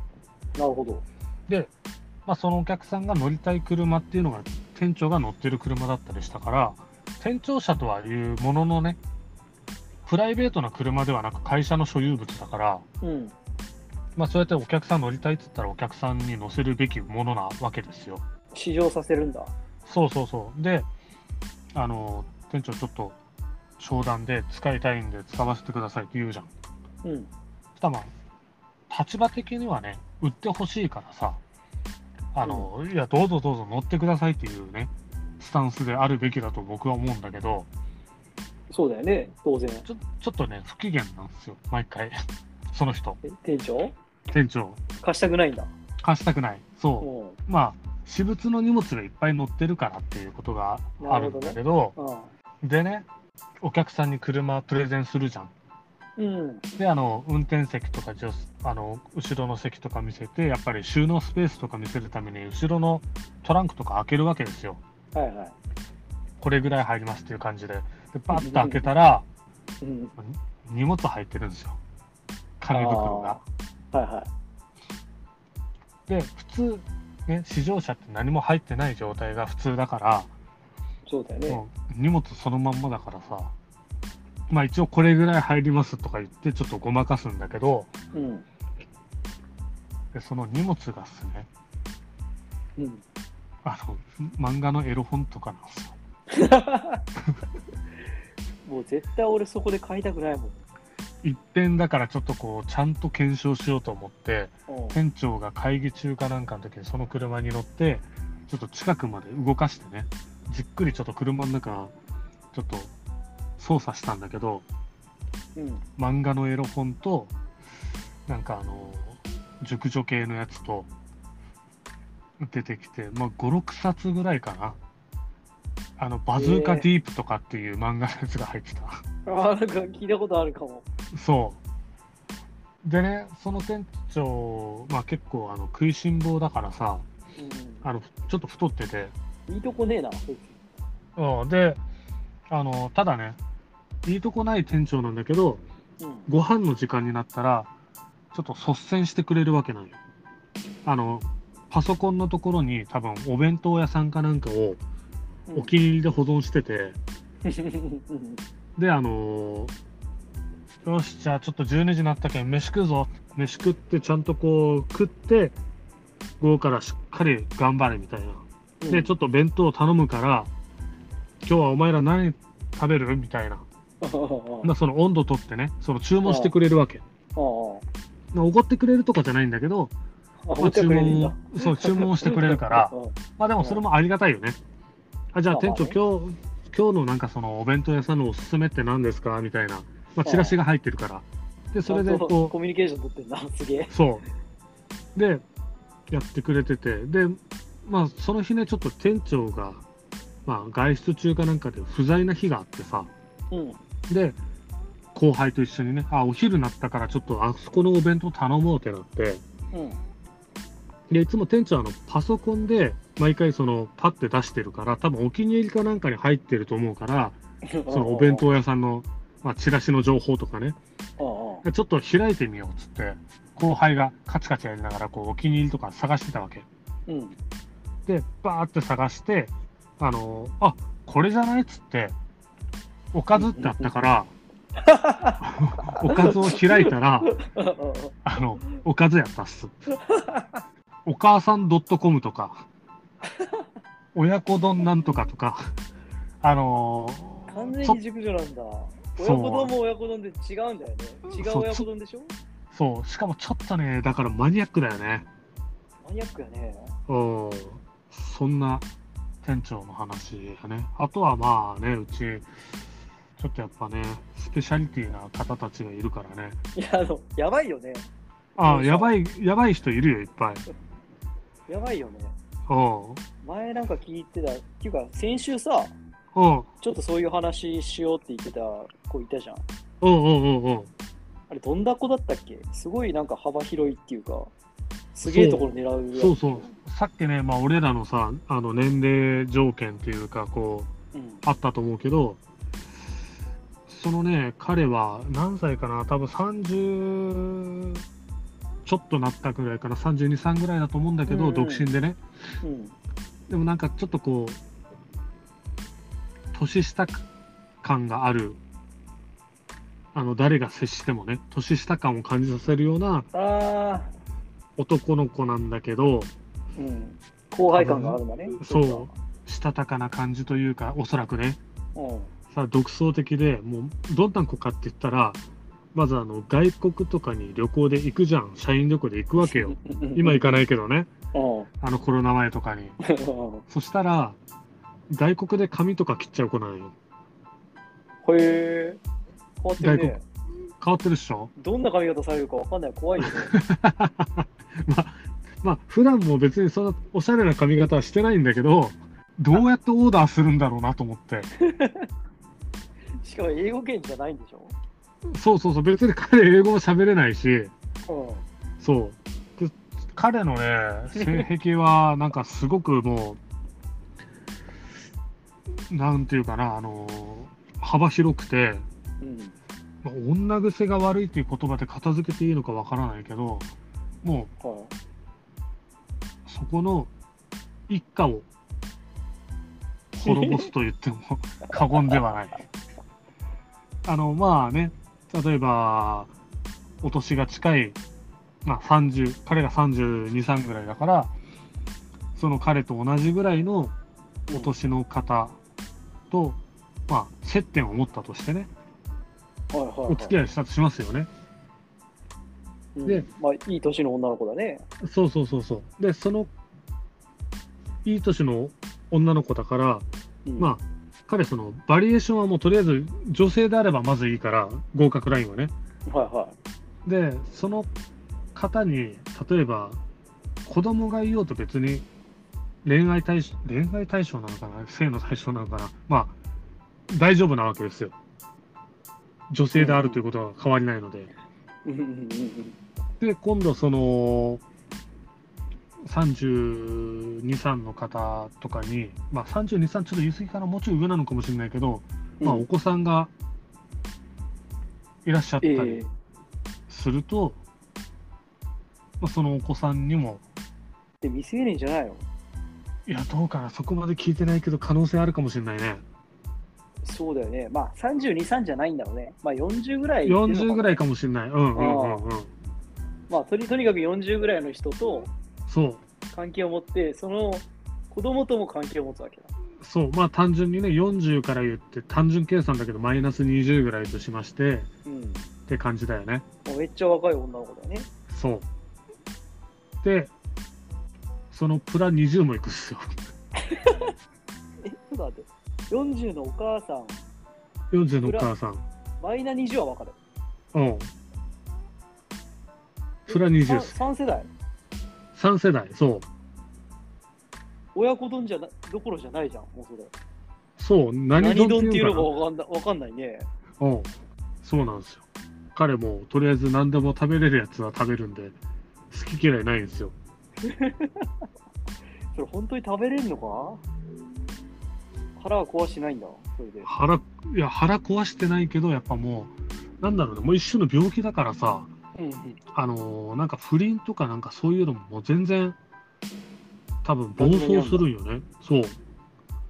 なるほど。で、まあ、そのお客さんが乗りたい車っていうのが店長が乗ってる車だったりしたから店長車とはいうもののねプライベートな車ではなく会社の所有物だから、うん。まあ、そうやってお客さん乗りたいっつったらお客さんに乗せるべきものなわけですよ。試乗させるんだ。そうそうそう。で、あの、店長ちょっと商談で使いたいんで使わせてくださいって言うじゃん。うん。そしたらまあ、立場的にはね、売ってほしいからさ、あの、いや、どうぞどうぞ乗ってくださいっていうね、スタンスであるべきだと僕は思うんだけど、そうだよね、当然。ちょちょっとね、不機嫌なんですよ、毎回。 その人、え店長店長、貸したくないんだ。貸したくない。そうう。ん。まあ、私物の荷物がいっぱい乗ってるからっていうことがあるんだけなるどあでね、お客さんに車プレゼンするじゃん。うん。で、あの運転席とか助手あの後ろの席とか見せて、やっぱり収納スペースとか見せるために、後ろのトランクとか開けるわけですよ。はいはい。これぐらい入りますっていう感じで。で、バッと開けたら、うん。荷物入ってるんですよ。紙袋が。はいはで、普通、ね、試乗車って何も入ってない状態が普通だから、い。そうだよね。もう荷物そのまんまだからさ、まあ一応これぐらい入りますとか言って、ちょっとごまかすんだけど、うん。でその荷物がですね、うん。あの、漫画のエロ本とかなんですよ。もう絶対俺そこで買いたくないもん。一遍だからちょっとこう、ちゃんと検証しようと思って、うん。店長が会議中かなんかの時にその車に乗って、ちょっと近くまで動かしてね、じっくりちょっと車の中、ちょっと操作したんだけど、うん。漫画のエロ本と、なんかあの、熟女系のやつと、出てきて、まあ、5、6冊ぐらいかな。あの、バズーカへえディープとかっていう漫画のやつが入ってた。 ああ、なんか聞いたことあるかも。そう。でね、その店長、まあ結構あの食いしん坊だからさ、うあのちょっと太ってて、ん。いいとこねえな。うん、で、あの、ただね、いいとこない店長なんだけど、うん。ご飯の時間になったら、ちょっと率先してくれるわけなんよ。あの、パソコンのところに多分お弁当屋さんかなんかをお気に入りで保存してて、うん。で、あのーよし、じゃあちょっと12時になったけん、飯食うぞ。飯食って、ちゃんとこう、食って、午後からしっかり頑張れみたいな。で、ちょっっと弁当頼むから、今日はお前ら何食べるみたいな。とまあ、その温度取ってね、その注文してくれるわけ。あまあ、おごってくれるとかじゃないんだけど、あ。あ、まあ、注れ文を、そう、注文をしてくれ るから、まあでも それもありがたいよね。あじゃあまあ店まあ長、ね今日、今日のなんかそのお弁当屋さんのおすすめって何ですかみたいな、まあ、チラシが入ってるから。で、それでこコミュニケーション取ってんな、すげえう、。そう。で、やってくれてて、で、まあその日ね、ちょっと店長が、まあ外出中かなんかで不在な日があってさ、うん。で、後輩と一緒にね、あ、お昼になったからちょっとあそこのお弁当頼もうってなって、うん。で、いつも店長、あの、パソコンで、毎回その、パッて出してるから、多分お気に入りかなんかに入ってると思うから、 そのお弁当屋さんの、まあ、チラシの情報とかね、当。ちょっと開いてみようっつって、後輩がカチカチやりながら、こう、お気に入りとか探してたわけ。うん。で、バーって探して、あの、あ、これじゃないっつって、おかずってあったから、おかずを開いたら、あの、おかずやったっす。お母さん .com とか、親子丼なんとかとか、あの 完ー全ちょに熟女なんだ。親子丼も親子丼で違うんだよね。違う親子丼でしょそう、しかもちょっとね、だからマニアックだよね。マニアックやね。うんそんな店長の話やね。あとはまあね、うち、ちょっとやっぱね、スペシャリティな方たちがいるからね。いや、あの、やばいよね。あそうそあ、うやばい、やばい人いるよ、いっぱい。やばいよね。うん。前なんか聞いてた、っていうか、先週さ、うん。ちょっとそういう話しようって言ってた子いたじゃん。うんうんうんうん。あれ、どんな子だったっけすごいなんか幅広いっていうか、すげえところ狙うやつそうそう、さっきね、まあ、俺らのさ、あの年齢条件っていうか、こう、うん。あったと思うけど、そのね、彼は何歳かな、多分30ちょっとなったぐらいから32、3ぐらいだと思うんだけど、うん独身でね。うん。でもなんかちょっとこう、年下感がある、あの誰が接してもね、年下感を感じさせるようなああ、男の子なんだけど、うん。後輩感があるんだね。そう、したたかな感じというか、おそらくね、う。うん。さあ独創的で、もうどんな子かって言ったら、まずあの外国とかに旅行で行くじゃん、社員旅行で行くわけよ。今行かないけどね、うん。あのコロナ前とかに。そしたら、外国で髪とか切っちゃう子なんよ。へえ。変わってるね。変わってるっしょどんな髪型されるかわかんない。怖い よね。まあ、まあ、普段も別にそんなおしゃれな髪型はしてないんだけど、どうやってオーダーするんだろうなと思って。しかも英語圏じゃないんでしょそうそうそう、別に彼英語も喋れないし、うん。そう。で彼のね、性癖はなんかすごくもう、なんていうかな、あの幅広くて、うん。まあ女癖が悪いっていう言葉で片付けていいのかわからないけど、もうはそこの一家を滅ぼすと言っても過言ではない。あの、まあね、例えば、お年が近い、まあ30、彼が32、3ぐらいだから、その彼と同じぐらいのい。お年の方と、まあ、接点を持ったとしてね、はいはいはい、お付き合いしたとしますよね。うんでまあ、いい年の女の子だね。そうそうそうそう。で、その、いい年の女の子だから、うんまあ、彼、そのバリエーションはもうとりあえず女性であればまずいいから、合格ラインはね。はいはで、その方に、例えば、子供がいようと別に恋愛対象、恋愛対象なのかな、性の対象なのかな、まあ、大丈夫なわけですよ。女性であるということは変わりないので。い。うんうんうんで、今度、その、32、3の方とかに、まあ、32、3、ちょっと言い過ぎかな、もうちょい上なのかもしれないけど、うんまあ、お子さんがいらっしゃったえりすると、まあ、そのお子さんにも、えで未成年じゃないのいや、どうかな、そこまで聞いてないけど、可能性あるかもしれないね。そうだよね。まあ、32、3じゃないんだろうね。まあ、40ぐらい。 40ぐらいか。かもしれない。うんうんうんうん。まあとに、とにかく40ぐらいの人とそう、関係を持って、その子供とも関係を持つわけだ。そう、まあ、単純にね、40から言って、単純計算だけど、マイナス20ぐらいとしまして、うん。って感じだよね。まあめっちゃ若い女の子だね。そう。で、そのプラ20もいくっすよ。え、ちょっと待って。40のお母さん、 40のお母さん。マイナ20は分かる。うん。プラ20っす。 3世代。 3世代、そう。親子丼じゃなどころじゃないじゃん、もうそれ。そう、何何丼丼っってていいううのかわかのかなんなわかんないね。うん。そうなんですよ。彼も、とりあえず何でも食べれるやつは食べるんで、好き嫌いないんですよ。それ本当に食べれるのか腹は壊しないんだ、それで。腹、いや、腹壊してないけど、やっぱもう、なんだろうね、もう一種の病気だからさ、うんうん、あのーなんか不倫とかなんかそういうのももう全然多分暴走するんよね。そ